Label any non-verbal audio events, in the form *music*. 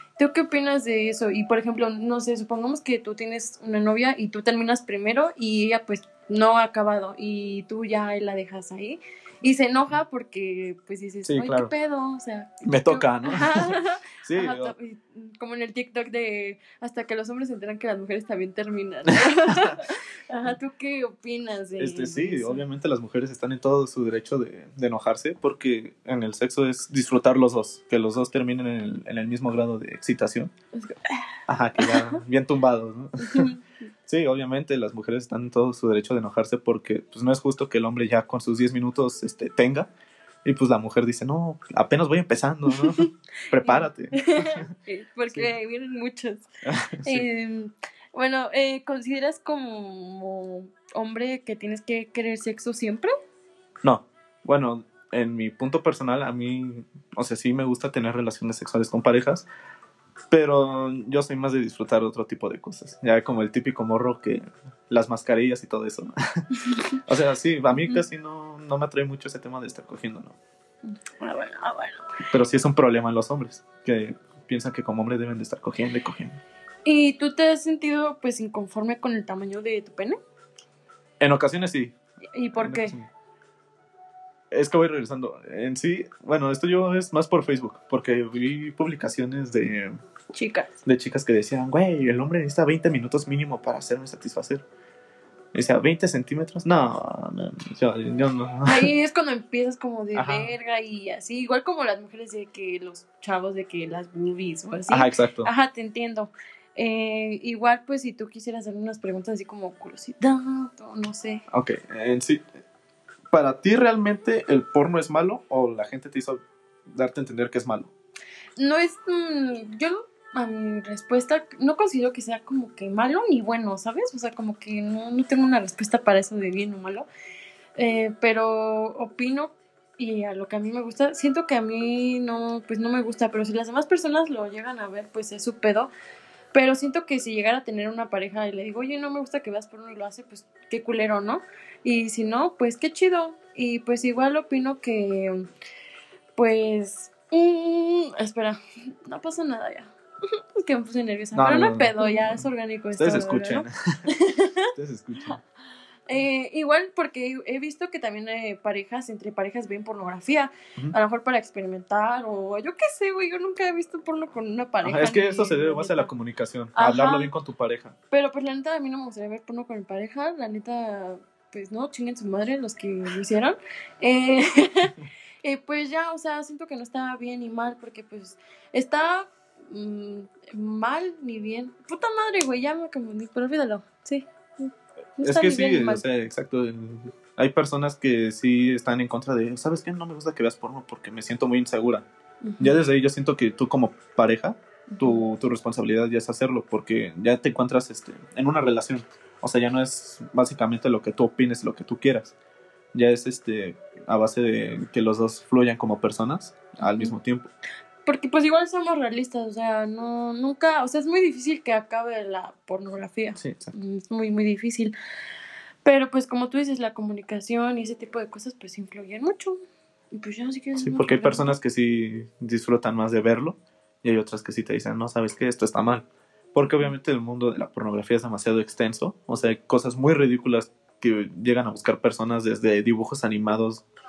¿Tú qué opinas de eso? Y por ejemplo, no sé, supongamos que tú tienes una novia y tú terminas primero y ella pues no ha acabado y tú ya la dejas ahí y se enoja porque pues dices, Sí, "Ay, claro. ¿qué pedo? O sea, Me ¿qué- toca, ¿no? Ajá. *laughs* Sí, Ajá, o- como en el TikTok de hasta que los hombres se enteran que las mujeres también terminan. *laughs* Ajá, ¿tú qué opinas de este, sí, eso? obviamente las mujeres están en todo su derecho de, de enojarse porque en el sexo es disfrutar los dos, que los dos terminen en el, en el mismo grado de excitación. Ajá, que ya *laughs* bien tumbados, ¿no? Sí, obviamente las mujeres están en todo su derecho de enojarse porque pues no es justo que el hombre ya con sus 10 minutos este, tenga y pues la mujer dice, no, apenas voy empezando, ¿no? *laughs* Prepárate. *laughs* Porque vienen muchos. *laughs* Sí. Eh, bueno, eh, ¿consideras como hombre que tienes que querer sexo siempre? No, bueno, en mi punto personal, a mí, o sea, sí me gusta tener relaciones sexuales con parejas, pero yo soy más de disfrutar otro tipo de cosas, ya como el típico morro que las mascarillas y todo eso. ¿no? *laughs* o sea, sí, a mí casi no, no me atrae mucho ese tema de estar cogiendo, ¿no? Ah, bueno, ah, bueno. Pero sí es un problema en los hombres, que piensan que como hombre deben de estar cogiendo y cogiendo. ¿Y tú te has sentido pues inconforme con el tamaño de tu pene? En ocasiones sí. ¿Y por en qué? ocasiones. Es que voy regresando. En sí, bueno, esto yo es más por Facebook, porque vi publicaciones de, Chicas. de chicas que decían, güey, el hombre necesita 20 minutos mínimo para hacerme satisfacer. Y decía, ¿20 centímetros? No, no, yo, yo no. Ahí es cuando empiezas como de Ajá. verga y así, igual como las mujeres de que los chavos de que las boobies o así. Ajá, exacto. Ajá, te entiendo. Eh, igual, pues, si tú quisieras hacer unas preguntas así como curiosidad o no sé. Ok, en sí, ¿para ti realmente el porno es malo o la gente te hizo darte a entender que es malo? No es. mm, yo, a mi respuesta, no considero que sea como que malo ni bueno, ¿sabes? O sea, como que no, no tengo una respuesta para eso de bien o malo. Eh, pero opino y a lo que a mí me gusta, siento que a mí no, pues no me gusta, pero si las demás personas lo llegan a ver, pues es su pedo. Pero siento que si llegara a tener una pareja y le digo, oye, no me gusta que veas porno y lo hace, pues qué culero, ¿no? Y si no, pues qué chido. Y pues igual opino que, pues, mm, espera, no pasa nada ya. *laughs* Es que me puse nerviosa. No, pero no, pedo, ya es orgánico esto. Ustedes ¿verdad? escuchen. *laughs* Ustedes escuchen. Eh, igual porque he visto que también eh, parejas, entre parejas ven pornografía, a lo mejor para experimentar o yo qué sé, güey, yo nunca he visto porno con una pareja. Ajá, es que eso se debe base a la comunicación, a hablarlo bien con tu pareja. Pero pues la neta a mí no me gustaría ver porno con mi pareja, la neta pues no, chinguen su madre los que lo hicieron. Eh, *laughs* *laughs* eh, pues ya, o sea, siento que no está bien ni mal, porque pues está mm, mal ni bien. Puta madre, güey, ya me confundí, pero olvídalo, sí. No Es que bien sí, o sea, exacto. Hay personas que sí están en contra de, ¿sabes qué? No me gusta que veas porno porque me siento muy insegura. Ya desde ahí yo siento que tú como pareja, tu, tu responsabilidad ya es hacerlo porque ya te encuentras este, en una relación. O sea, ya no es básicamente lo que tú opines, lo que tú quieras. Ya es este a base de que los dos fluyan como personas al mismo tiempo. Porque pues igual somos realistas, o sea, no, nunca, o sea, es muy difícil que acabe la pornografía. Sí, exacto. Es muy, muy difícil. Pero pues como tú dices, la comunicación y ese tipo de cosas pues influyen mucho. Y pues ya, si quieres... Sí, no porque hay personas que sí disfrutan más de verlo y hay otras que sí te dicen, no, sabes que esto está mal. Porque obviamente el mundo de la pornografía es demasiado extenso, o sea, hay cosas muy ridículas que llegan a buscar personas desde dibujos animados